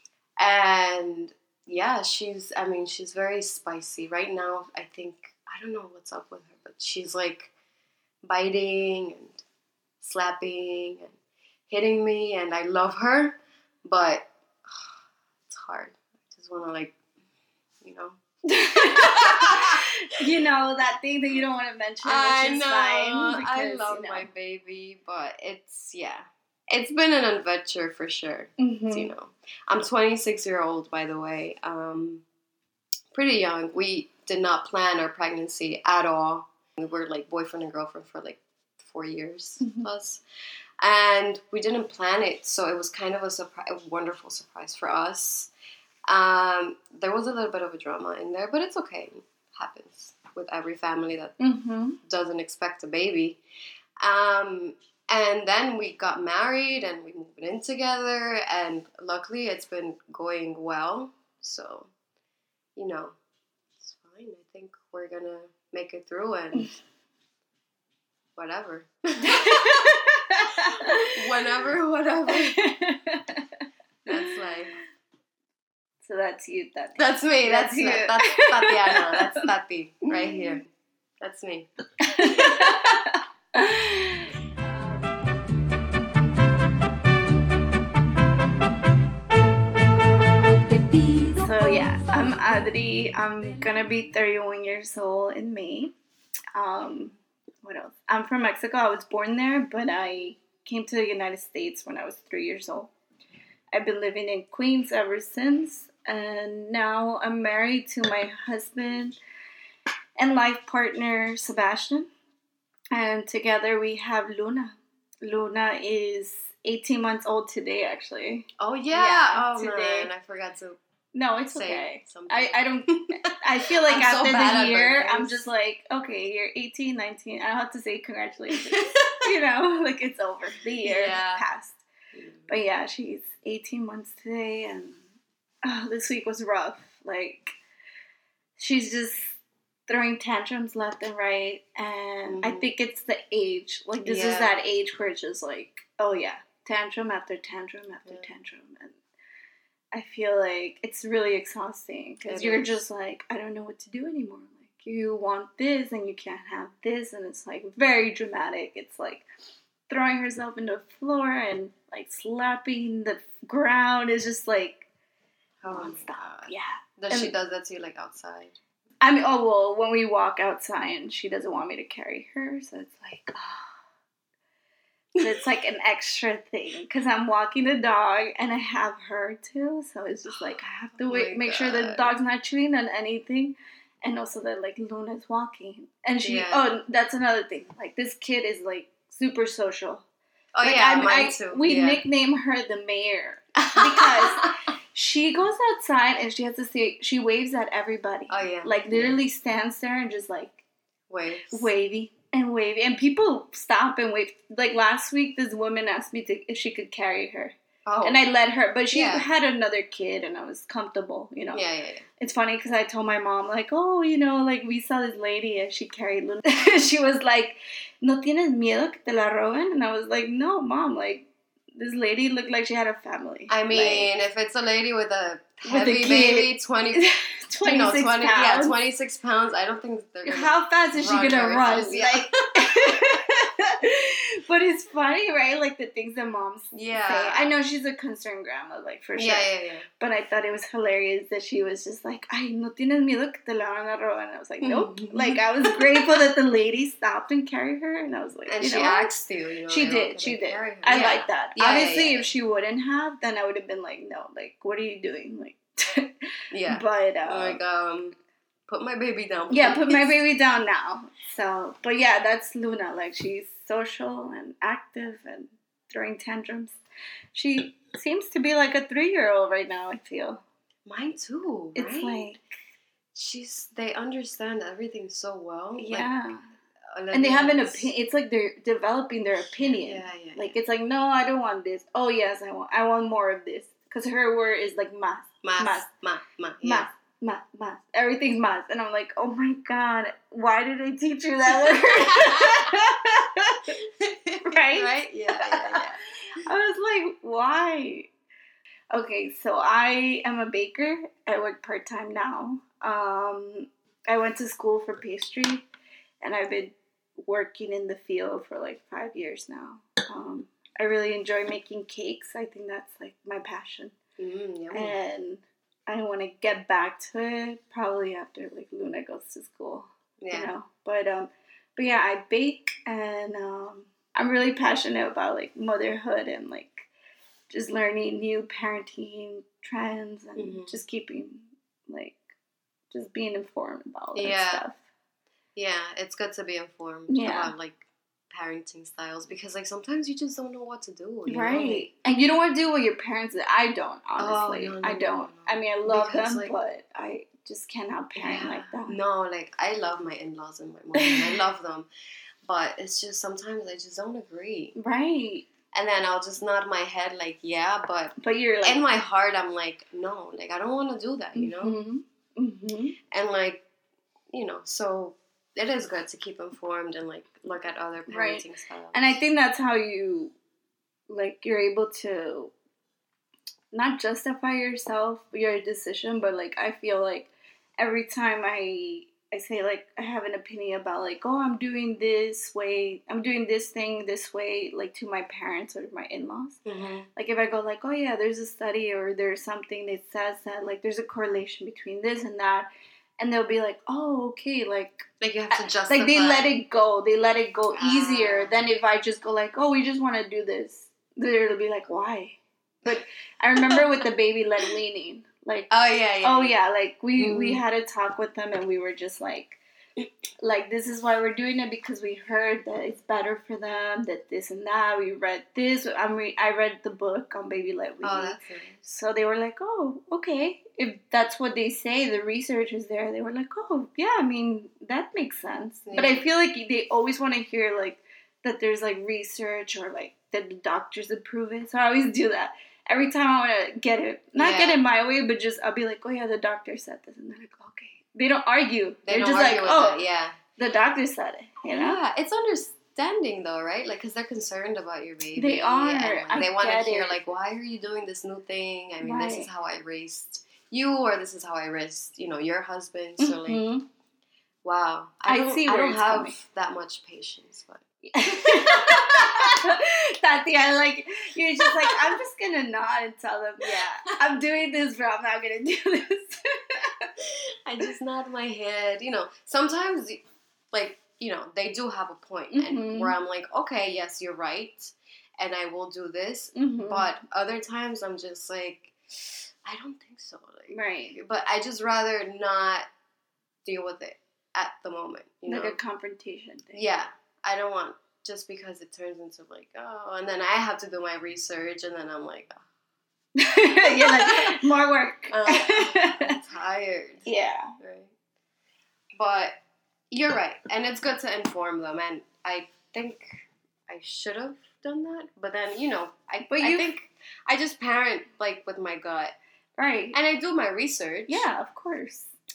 And yeah, she's. I mean, she's very spicy right now. I think I don't know what's up with her, but she's like biting and slapping and hitting me, and I love her, but it's hard. I just want to like, you know. you know that thing that you don't want to mention. which is Fine I because, love you know. my baby, but it's yeah. It's been an adventure for sure. Mhm. You know, I'm 26 year old by the way. Um, pretty young. We did not plan our pregnancy at all. We were like boyfriend and girlfriend for like four years Mhm. plus, and we didn't plan it. So it was kind of a surprise, a wonderful surprise for us. Um, there was a little bit of a drama in there, but it's okay. happens with every family that Mhm. doesn't expect a baby. Um, and then we got married and we moved in together, and luckily it's been going well. So, you know, it's fine. I think we're gonna make it through and whatever. Whenever, whatever. That's like, so that's you. That that's me. That's, That's you. that's, that's Tatiana. That's Tati right here. That's me. So yeah, I'm Adri. I'm gonna be 31 years old in May. Um, what else? I'm from Mexico. I was born there, but I came to the United States when I was three years old. I've been living in Queens ever since, and now I'm married to my husband and life partner Sebastian, and together we have Luna. Luna is 18 months old today, actually. Oh, yeah. Yeah, oh, today. man. I forgot to No, it's say okay. something. I, I don't I feel like I'm so after bad at the year I'm birthdays. just like okay you're 18 19 I don't have to say congratulations you know like it's over the year Yeah. passed but yeah she's 18 months today and oh, this week was rough like she's just throwing tantrums left and right and I Mhm. think it's the age like this is Yeah. that age where it's just like oh yeah tantrum after tantrum after Yeah. tantrum and I feel like it's really exhausting because It you're is. just like, I don't know what to do anymore. Like, you want this and you can't have this. And it's like very dramatic. It's like throwing herself into the floor and like slapping the ground. It's just like Oh my nonstop. God. Yeah. That And- she does that to you like outside. I mean, oh well, when we walk outside and she doesn't want me to carry her, so it's like, oh. it's like an extra thing because I'm walking the dog and I have her too, so it's just like I have Oh to my wait, make sure the God. dog's not chewing on anything, and also that like Luna's walking and she. Yeah. Oh, that's another thing. Like this kid is like super social. Oh Like, yeah, I'm- mine I- too. We yeah. nickname her the mayor because- she goes outside and she has to say she waves at everybody. Oh yeah. Like literally stands there and just like waves. wavy and wavy and people stop and wave like last week this woman asked me to if she could carry her Oh. and i let her but she Yeah. had another kid and i was comfortable you know yeah, yeah, yeah. it's funny because i told my mom like oh you know like we saw this lady and she carried Luna. she was like no tienes miedo que te la roben and i was like no mom like this lady looked like she had a family I Like, mean, if it's a lady with a With a heavy kid. baby, 20, you 26 know, 20 pounds. yeah, 26 pounds, I don't think they're going to. how fast is she Run gonna very run? fast, yeah. Like, but it's funny, right? Like the things that moms Yeah. say. I know she's a concerned grandma, like for sure. Yeah, yeah, yeah. But I thought it was hilarious that she was just like, "Ay, no tienes miedo que te la van a robar," and I was like, Mm-hmm. "Nope." like I was grateful that the lady stopped and carried her, and I was like, And you she know what? asked you. you know, She like, did, okay, she did. carry her. I Yeah. like that. Yeah, yeah, Obviously, yeah. if she wouldn't have, then I would have been like, "No, like, what are you doing?" Like, Yeah. but uh, like, um, put my baby down. yeah, put my please. baby down now. So, but yeah, that's Luna. Like she's social and active and throwing tantrums. She seems to be like a three-year-old right now. I feel Mine too. Right? it's like She's. They understand everything so well. like, uh, yeah, and they have an Olivia's- opinion. It's like they're developing their opinion. Yeah, yeah. Like it's like no, I don't want this. Oh yes, I want. I want more of this. Cause her word is like mas, mas, mas. ma, ma, yeah. mas, mas, mas. Everything's mas, and I'm like, oh my god, why did I teach you that word? Right? right? Yeah, yeah, yeah. I was like, why? Okay, so I am a baker. I work part time now. Um, I went to school for pastry, and I've been working in the field for like five years now. Um, I really enjoy making cakes. I think that's like my passion, Mm, yummy. and I want to get back to it probably after like Luna goes to school yeah. you know. But um, but yeah, I bake and um, I'm really passionate about like motherhood and like just learning new parenting trends and Mhm. just keeping like just being informed about all that Yeah. stuff. Yeah, it's good to be informed Yeah. about like parenting styles because like sometimes you just don't know what to do. you know? Oh, Right, and you don't want to do what your parents. did. I don't honestly. no, no, I no, don't. no. I mean, I love Because, them, like- but I just cannot parent Yeah. like that. No, like I love my in-laws and my mom. and I love them, but it's just sometimes I just don't agree, Right, and then I'll just nod my head like yeah, but but you're like in my heart I'm like no, like I don't want to do that, you know, hmm hmm and like you know so. It is good to keep informed and like look at other parenting Right. styles. And I think that's how you, like, you're able to not justify yourself, your decision, but like, I feel like every time I. I say like I have an opinion about like oh I'm doing this way I'm doing this thing this way like to my parents or my in-laws Mhm. like if I go like, oh yeah, there's a study or there's something that says that like there's a correlation between this and that, and they'll be like, oh okay, like Uh, like you have to justify. like they let it go, they let it go Ah. easier than if I just go like, oh we just want to do this. They'll be like, why? But I remember with the baby led weaning, like Oh yeah, yeah. oh yeah, like we we Mhm. had a talk with them and we were just like. Like this is why we're doing it because we heard that it's better for them that this and that we read this I'm re- I read the book on baby led weaning Oh, that's nice. so they were like, oh, okay. If that's what they say, the research is there. They were like, oh, yeah, I mean, that makes sense. But I Yeah. feel like they always want to hear, like, that there's, like, research or, like, that the doctors approve it. So I always do that. Every time I want to get it, not Yeah. get it my way, but just I'll be like, oh, yeah, the doctor said this. And they're like, okay. They don't argue. They They are don't just like, argue with oh, it, yeah. the doctor said it, you know? Yeah, it's understanding though, right? Like, because they're concerned about your baby. They are, and, like, I they want get to hear, it. like, why are you doing this new thing? I mean, this Right. is how I raised you, or this is how I raised, you know, your husband. So, like, Mhm. wow. I don't, see I where don't it's have coming. that much patience, but Tati, I like you're just like I'm just gonna nod and tell them, yeah, I'm doing this, but I'm not gonna do this. I just nod my head. You know, sometimes, like, you know, they do have a point Mhm. and where I'm like, okay, yes, you're right, and I will do this. Mhm. But other times, I'm just like, I don't think so. Like, right, but I just rather not deal with it at the moment. You like know? a confrontation thing. Yeah, I don't want just because it turns into like oh, and then I have to do my research, and then I'm like oh, you're like more work. I'm Uh-huh. tired. yeah, Right. But you're right, and it's good to inform them. And I think I should have done that, but then you know, I But I you- think I just parent like with my gut, right. and I do my research. Yeah, of course.